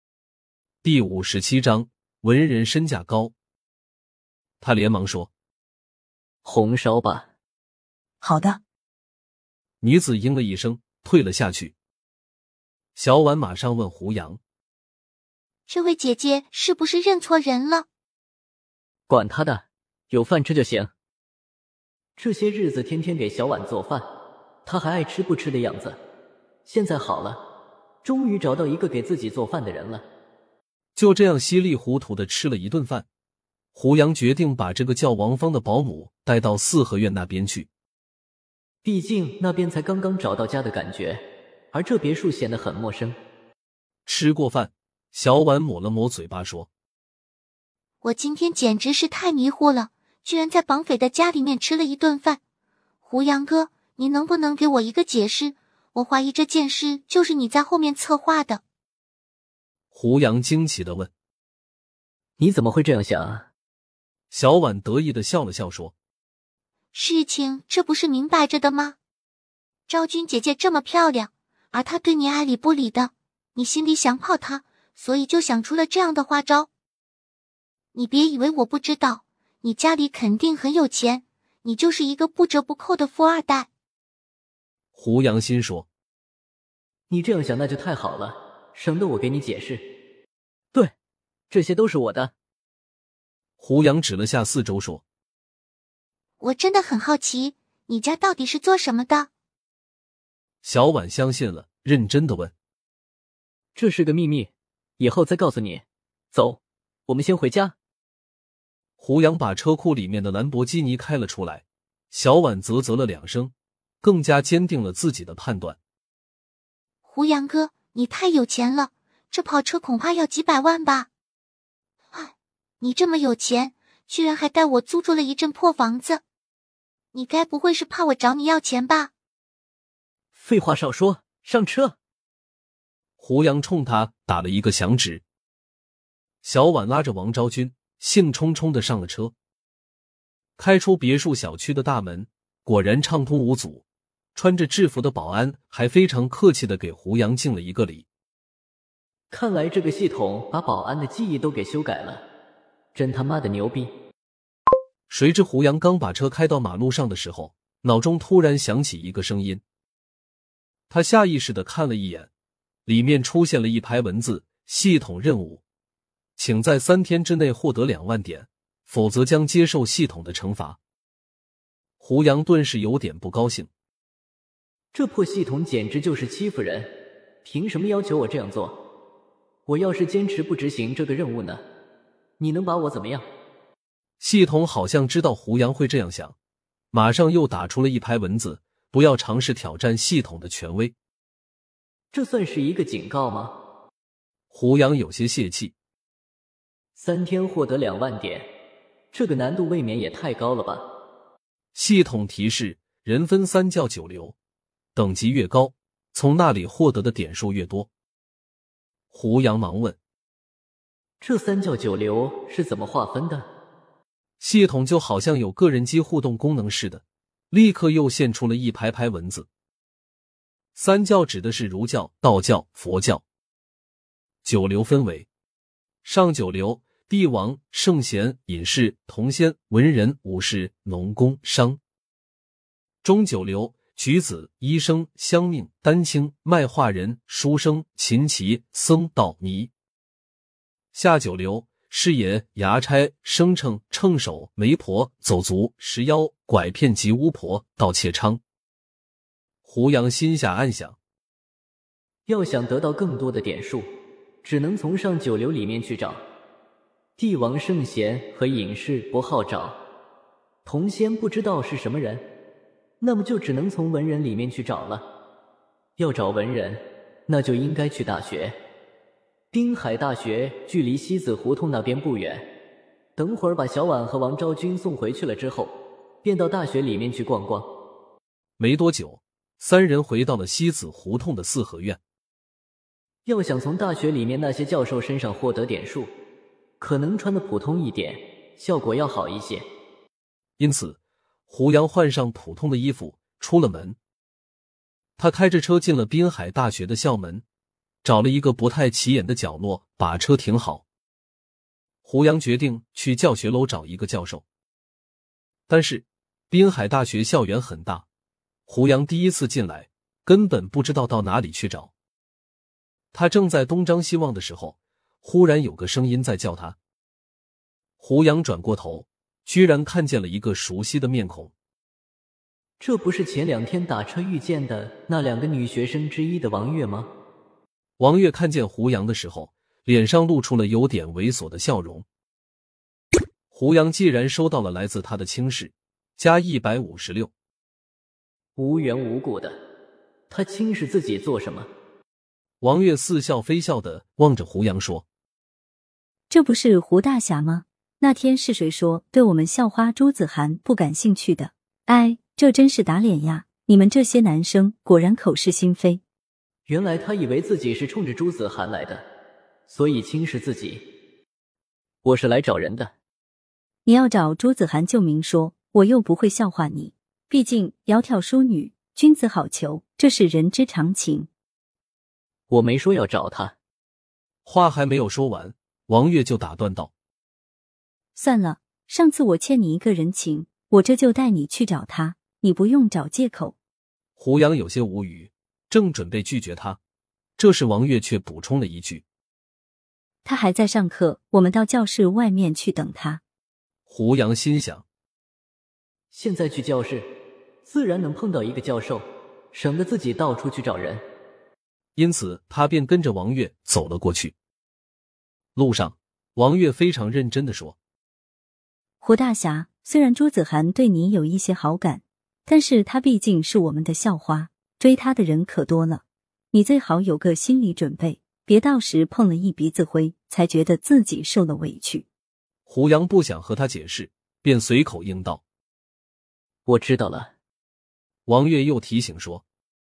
第五十七章，文人身价高。他连忙说：“红烧吧。”好的。女子应了一声，退了下去。小婉马上问胡杨：“这位姐姐是不是认错人了？”管他的，有饭吃就行。这些日子天天给小婉做饭，她还爱吃不吃的样子。现在好了，终于找到一个给自己做饭的人了。就这样稀里糊涂的吃了一顿饭，胡杨决定把这个叫王芳的保姆带到四合院那边去。毕竟那边才刚刚找到家的感觉，而这别墅显得很陌生。吃过饭，小婉抹了抹嘴巴说：“我今天简直是太迷糊了。”居然在绑匪的家里面吃了一顿饭，胡杨哥，你能不能给我一个解释？我怀疑这件事就是你在后面策划的。胡杨惊奇的问：“你怎么会这样想啊？”小婉得意的笑了笑说：“事情这不是明摆着的吗？昭君姐姐这么漂亮，而她对你爱理不理的，你心里想泡她，所以就想出了这样的花招。你别以为我不知道。”你家里肯定很有钱，你就是一个不折不扣的富二代。胡杨心说：“你这样想那就太好了，省得我给你解释。对，这些都是我的。”胡杨指了下四周说：“我真的很好奇，你家到底是做什么的？”小婉相信了，认真的问：“这是个秘密，以后再告诉你。走，我们先回家。”胡杨把车库里面的兰博基尼开了出来，小婉啧啧了两声，更加坚定了自己的判断。胡杨哥，你太有钱了，这跑车恐怕要几百万吧？哎，你这么有钱，居然还带我租住了一阵破房子，你该不会是怕我找你要钱吧？废话少说，上车！胡杨冲他打了一个响指。小婉拉着王昭君。兴冲冲的上了车，开出别墅小区的大门，果然畅通无阻。穿着制服的保安还非常客气的给胡杨敬了一个礼。看来这个系统把保安的记忆都给修改了，真他妈的牛逼！谁知胡杨刚把车开到马路上的时候，脑中突然响起一个声音。他下意识的看了一眼，里面出现了一排文字：“系统任务。”请在三天之内获得两万点，否则将接受系统的惩罚。胡杨顿时有点不高兴，这破系统简直就是欺负人！凭什么要求我这样做？我要是坚持不执行这个任务呢？你能把我怎么样？系统好像知道胡杨会这样想，马上又打出了一排文字：不要尝试挑战系统的权威。这算是一个警告吗？胡杨有些泄气。三天获得两万点，这个难度未免也太高了吧？系统提示：人分三教九流，等级越高，从那里获得的点数越多。胡杨忙问：“这三教九流是怎么划分的？”系统就好像有个人机互动功能似的，立刻又现出了一排排文字。三教指的是儒教、道教、佛教，九流分为上九流。帝王、圣贤、隐士、童仙、文人、武士、农工商；中九流举子、医生、乡命、丹青、卖画人、书生、琴棋、僧道尼；下九流师爷、衙差、生称、秤手、媒婆、走卒、石妖、拐骗及巫婆、盗窃娼。胡杨心下暗想：要想得到更多的点数，只能从上九流里面去找。帝王圣贤和隐士不好找，童仙不知道是什么人，那么就只能从文人里面去找了。要找文人，那就应该去大学。滨海大学距离西子胡同那边不远，等会儿把小婉和王昭君送回去了之后，便到大学里面去逛逛。没多久，三人回到了西子胡同的四合院。要想从大学里面那些教授身上获得点数。可能穿的普通一点，效果要好一些。因此，胡杨换上普通的衣服，出了门。他开着车进了滨海大学的校门，找了一个不太起眼的角落，把车停好。胡杨决定去教学楼找一个教授，但是滨海大学校园很大，胡杨第一次进来，根本不知道到哪里去找。他正在东张西望的时候，忽然有个声音在叫他。胡杨转过头，居然看见了一个熟悉的面孔。这不是前两天打车遇见的那两个女学生之一的王月吗？王月看见胡杨的时候，脸上露出了有点猥琐的笑容。胡杨既然收到了来自他的轻视，加一百五十六，无缘无故的，他轻视自己做什么？王月似笑非笑的望着胡杨说：“这不是胡大侠吗？那天是谁说对我们校花朱子涵不感兴趣的？哎。”这真是打脸呀！你们这些男生果然口是心非。原来他以为自己是冲着朱子涵来的，所以轻视自己。我是来找人的。你要找朱子涵就明说，我又不会笑话你。毕竟窈窕淑女，君子好逑，这是人之常情。我没说要找他。话还没有说完，王月就打断道：“算了，上次我欠你一个人情，我这就带你去找他。”你不用找借口。胡杨有些无语，正准备拒绝他，这时王月却补充了一句：“他还在上课，我们到教室外面去等他。”胡杨心想：现在去教室，自然能碰到一个教授，省得自己到处去找人。因此，他便跟着王月走了过去。路上，王月非常认真的说：“胡大侠，虽然朱子涵对你有一些好感。”但是他毕竟是我们的校花，追他的人可多了，你最好有个心理准备，别到时碰了一鼻子灰，才觉得自己受了委屈。胡杨不想和他解释，便随口应道：“我知道了。”王月又提醒说：“